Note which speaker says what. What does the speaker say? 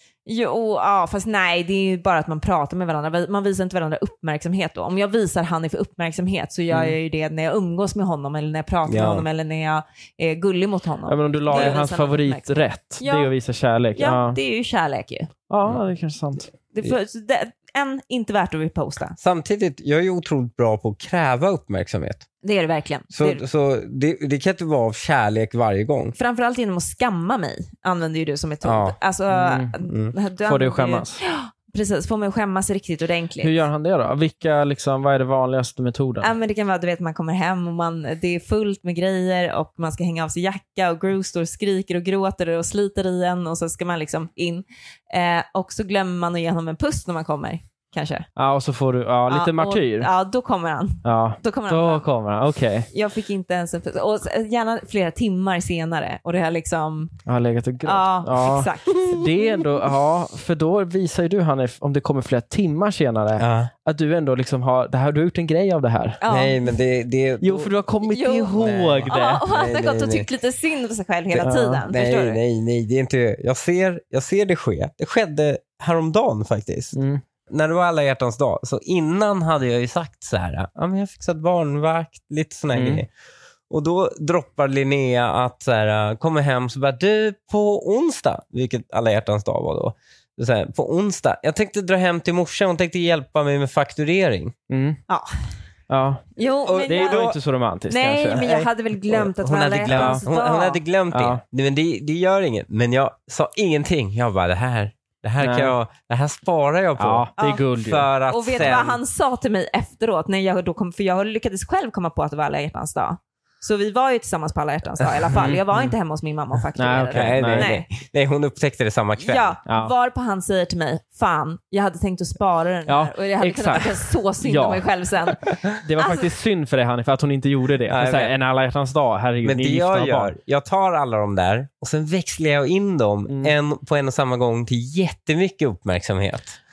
Speaker 1: Jo, ja, fast nej, det är ju bara att man pratar med varandra. Man visar inte varandra uppmärksamhet då. Om jag visar Hanif uppmärksamhet så gör
Speaker 2: Mm.
Speaker 1: jag ju det när jag umgås med honom eller när jag pratar
Speaker 3: Ja.
Speaker 1: med honom eller när jag är gullig mot honom.
Speaker 2: Ja, men om du
Speaker 1: Det
Speaker 2: lagar
Speaker 1: är
Speaker 2: hans
Speaker 1: visar någon
Speaker 2: favorit
Speaker 1: uppmärksamhet.
Speaker 2: rätt,
Speaker 1: Ja.
Speaker 2: det är att visa kärlek.
Speaker 1: Ja,
Speaker 2: Ja,
Speaker 1: det är ju kärlek ju.
Speaker 2: ja det är kanske sant.
Speaker 1: Det, för, så det, en, inte värt att reposta.
Speaker 3: Samtidigt, jag är ju otroligt bra på att kräva uppmärksamhet.
Speaker 1: Det är det verkligen.
Speaker 3: Så
Speaker 1: Det
Speaker 3: det,
Speaker 1: är,
Speaker 3: så det, det kan inte vara av kärlek varje gång.
Speaker 1: framförallt genom att skamma mig använder ju du som metod.
Speaker 3: Ja.
Speaker 1: Alltså,
Speaker 2: Mm.
Speaker 1: du
Speaker 3: Mm.
Speaker 1: använder
Speaker 2: Får
Speaker 1: ju-
Speaker 2: du skämmas.
Speaker 1: Precis, får mig att skämmas riktigt ordentligt.
Speaker 2: Hur gör han det då? Vilka, liksom, vad är det vanligaste
Speaker 1: Ja,
Speaker 2: metoden?
Speaker 1: men det kan vara du vet man kommer hem och man, det är fullt med grejer och man ska hänga av sig jacka och Gru står och skriker och gråter och sliter i en och så ska man liksom in. Eh, och så glömmer man att ge honom en puss när man kommer kanske.
Speaker 2: Ja, och så får du, ja, lite
Speaker 1: och-
Speaker 2: martyr.
Speaker 1: Ja, då kommer han.
Speaker 2: Ja,
Speaker 1: Då kommer han.
Speaker 2: då
Speaker 1: fram.
Speaker 2: kommer han. Okej.
Speaker 1: Jag fick inte ens en puss. Och s- gärna flera timmar senare och det här liksom,
Speaker 2: Jag har legat och grått.
Speaker 1: ja,
Speaker 2: Ja.
Speaker 1: exakt.
Speaker 2: Det är ändå, ja, för då visar ju du Hanif, om det kommer flera timmar senare,
Speaker 3: Ja.
Speaker 2: att du ändå liksom har, det här, du har gjort en grej av det här.
Speaker 1: Ja.
Speaker 3: Nej, men det... det
Speaker 2: Jo, för du har kommit
Speaker 1: Jo.
Speaker 2: ihåg
Speaker 3: Nej.
Speaker 1: Ja,
Speaker 2: det.
Speaker 1: och han
Speaker 3: Nej,
Speaker 1: har gått
Speaker 3: nej,
Speaker 1: och
Speaker 3: nej.
Speaker 1: tyckt lite synd om sig själv hela
Speaker 2: Ja.
Speaker 1: tiden. förstår
Speaker 3: Nej,
Speaker 1: du?
Speaker 3: nej, nej. Det är inte, jag, ser, jag ser det ske. Det skedde häromdagen faktiskt.
Speaker 2: Mm.
Speaker 3: När det var alla hjärtans dag, så innan hade jag ju sagt så här, ja men jag har fixat barnvakt, lite såna här
Speaker 2: Mm.
Speaker 3: grejer. Och då droppar Linnea att så här, kommer hem så bara, du på onsdag, vilket alla hjärtans dag var då, så här, på onsdag, jag tänkte dra hem till morsan, hon tänkte hjälpa mig med fakturering.
Speaker 2: Mm.
Speaker 1: Ja.
Speaker 2: ja.
Speaker 1: Jo,
Speaker 3: Och
Speaker 1: men
Speaker 2: Det är
Speaker 1: jag,
Speaker 2: då inte så romantiskt
Speaker 1: nej,
Speaker 2: kanske.
Speaker 1: men jag hade väl glömt att
Speaker 3: hon,
Speaker 1: det var
Speaker 3: hade
Speaker 1: alla
Speaker 3: glömt,
Speaker 1: hjärtans
Speaker 3: hon,
Speaker 1: dag.
Speaker 3: hon hade glömt det.
Speaker 2: Ja.
Speaker 3: Nej, Men det, det gör inget. Men jag sa ingenting. Jag bara, det här, det här,
Speaker 2: Nej.
Speaker 3: kan jag, det här sparar jag på.
Speaker 2: Ja, det
Speaker 1: Ja.
Speaker 2: är guld ju.
Speaker 3: För att
Speaker 1: Och vet du
Speaker 3: sen...
Speaker 1: vad han sa till mig efteråt? När jag då kom, för jag lyckades själv komma på att det var alla hjärtans dag. Så vi var ju tillsammans på alla hjärtans dag i alla fall. Jag var inte hemma hos min mamma och fakturerade.
Speaker 2: Mm, Nej, okej.
Speaker 3: Nej, nej,
Speaker 2: Nej.
Speaker 3: nej. nej, hon upptäckte det samma kväll.
Speaker 1: Ja,
Speaker 2: Ja.
Speaker 1: varpå han säger till mig, fan, jag hade tänkt att spara den
Speaker 2: Ja,
Speaker 1: här och jag hade kunnat
Speaker 2: exakt.
Speaker 1: tycka så synd
Speaker 2: Ja.
Speaker 1: om mig själv sen.
Speaker 2: Det var
Speaker 1: Alltså-
Speaker 2: faktiskt synd för dig Hanif att hon inte gjorde det.
Speaker 3: Ja, jag
Speaker 2: För så här,
Speaker 3: vet.
Speaker 2: en alla hjärtans dag, herregud,
Speaker 3: Men
Speaker 2: ni
Speaker 3: det
Speaker 2: är gifta och
Speaker 3: jag
Speaker 2: har barn.
Speaker 3: gör, jag tar alla de där och sen växlar jag in dem
Speaker 2: Mm.
Speaker 3: en, på en och samma gång till jättemycket uppmärksamhet.